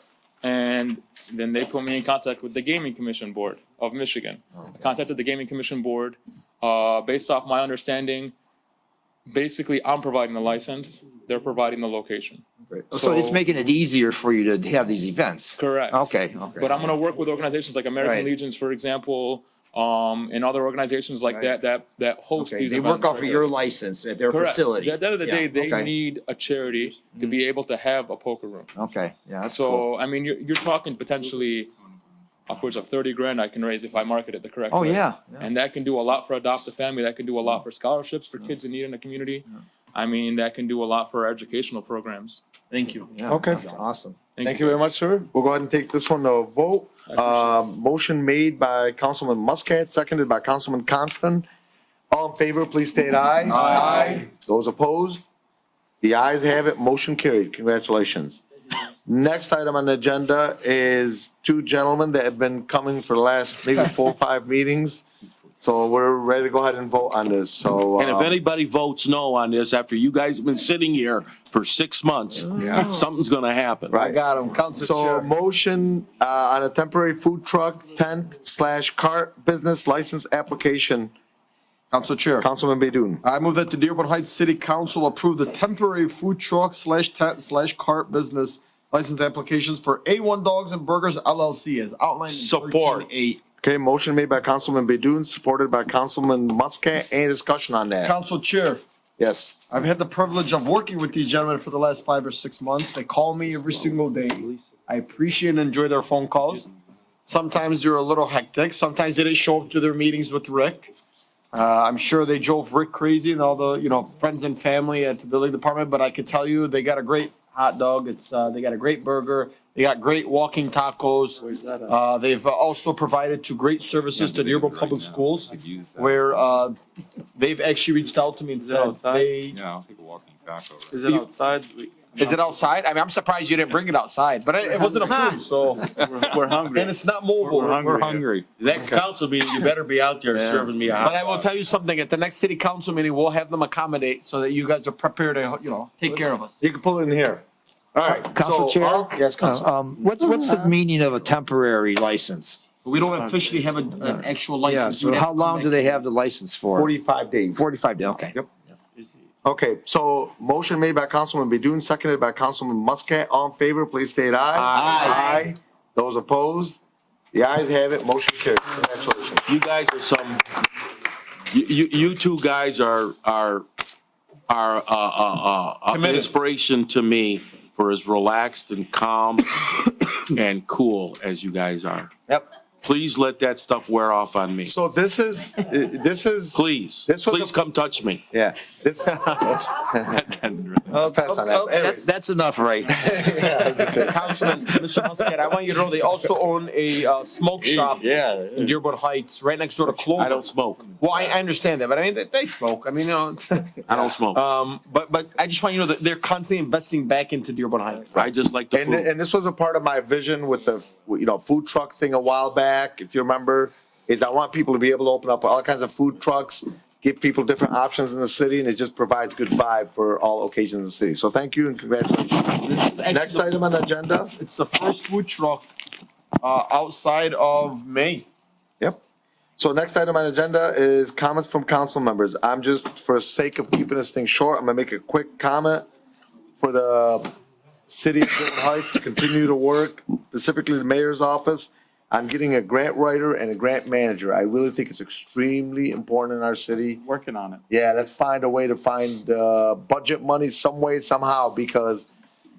And then they put me in contact with the Gaming Commission Board of Michigan. I contacted the Gaming Commission Board, uh, based off my understanding, basically I'm providing the license, they're providing the location. So it's So- making it easier for you to have these events. Correct. Okay, okay. But I'm gonna work with organizations like American Right. Legions, for example, um, and other organizations like Right. that, that, that host Okay, these they events. work off of right your here. license at their Correct. facility. At the end of the Yeah, day, they okay, need a charity to be able to have a poker room. Okay, yeah, that's cool. So, I mean, you're, you're talking potentially upwards of thirty grand I can raise if I market it the correct way. Oh, yeah. Mm-hmm. yeah. And that can do a lot for adopt a family, that can do a lot for scholarships for kids in need in the community. I mean, that can do a lot for our educational programs. Thank you. Yeah, Okay. that's Awesome. Thank you very guys. much, sir. We'll go ahead and take this one to a vote. Um, motion made by Councilman Muscat, seconded by Councilman Constant. All in favor, please state aye. Aye. Those opposed? The ayes have it, motion carried. Congratulations. Next item on the agenda is two gentlemen that have been coming for the last maybe four, or five meetings. So we're ready to go ahead and vote on this, so. And if uh, anybody votes no on this, after you guys have been sitting here for six months, something's gonna happen. Right. got him, Council So motion, uh, on a temporary food truck tent slash cart business license application, Council Chair, Councilman Bedun. I move that the Dearborn Heights City Council approve the temporary food truck slash tent slash cart business license applications for A1 Dogs and Burgers LLC as outlined in Support. thirteen eight. Okay, motion made by Councilman Bedun, supported by Councilman Muscat. Any discussion on that? Council Chair, Yes. I've had the privilege of working with these gentlemen for the last five or six months. They call me every single day. I appreciate and enjoy their phone calls. Sometimes they're a little hectic. Sometimes they didn't show up to their meetings with Rick. Uh, I'm sure they drove Rick crazy and all the you know friends and family at the building department. But I could tell you they got a great hot dog. It's uh, they got a great burger. They got great walking tacos. Uh, they've also provided two great services to Dearborn Public Schools, where uh, they've actually reached out to me and said outside? they Yeah, I'll take a walking back over. Is it outside? We- Is it outside? I mean, I'm surprised you didn't bring it outside, but it, it wasn't approved, so, We're we're hungry. and it's not mobile. We're hungry. We're hungry. Next council meeting, you better be out there serving me a hot But I will tell you something, at the next city council meeting, we'll have them accommodate so that you guys are prepared to, you know, take care of us. You can pull it in here. All right. Council so, Chair? all- Yes, Council. Um, what's, what's the meaning of a temporary license? We don't officially have a- an actual Yeah, license. so how long do they have the license for? Forty-five days. Forty-five days, okay. Yep. Okay, so motion made by Councilman Bedun, seconded by Councilman Muscat. All in favor, please state aye. Aye. Those opposed? The ayes have it, motion carried. Congratulations. You guys are some, you, you, you two guys are, are, are, uh, uh, uh, an inspiration to me for as relaxed and calm and cool as you guys are. Yep. Please let that stuff wear off on me. So this is, this is, Please, This was a- please come touch me. yeah, this, let's pass on that. Anyways. That's enough, right? Councilman, Mr. Muscat, I want you to know they also own a, uh, smoke shop Yeah. in Dearborn Heights, right next door to I Clover. don't smoke. Well, I, I understand that, but I mean, they, they smoke, I mean, you know. I don't smoke. Um, but, but I just want you to know that they're constantly investing back into Dearborn Heights. I just like the And, food. and this was a part of my vision with the, you know, food truck thing a while back, if you remember, is I want people to be able to open up all kinds of food trucks, give people different options in the city, and it just provides good vibe for all occasions in the city. So thank you and congratulations. Next item on the agenda? It's the first food truck uh, outside of May. Yep. So next item on agenda is comments from council members. I'm just, for sake of keeping this thing short, I'm gonna make a quick comment for the city of Dearborn Heights to continue to work, specifically the mayor's office, on getting a grant writer and a grant manager. I really think it's extremely important in our city Working on it. yeah, let's find a way to find uh, budget money some way, somehow, because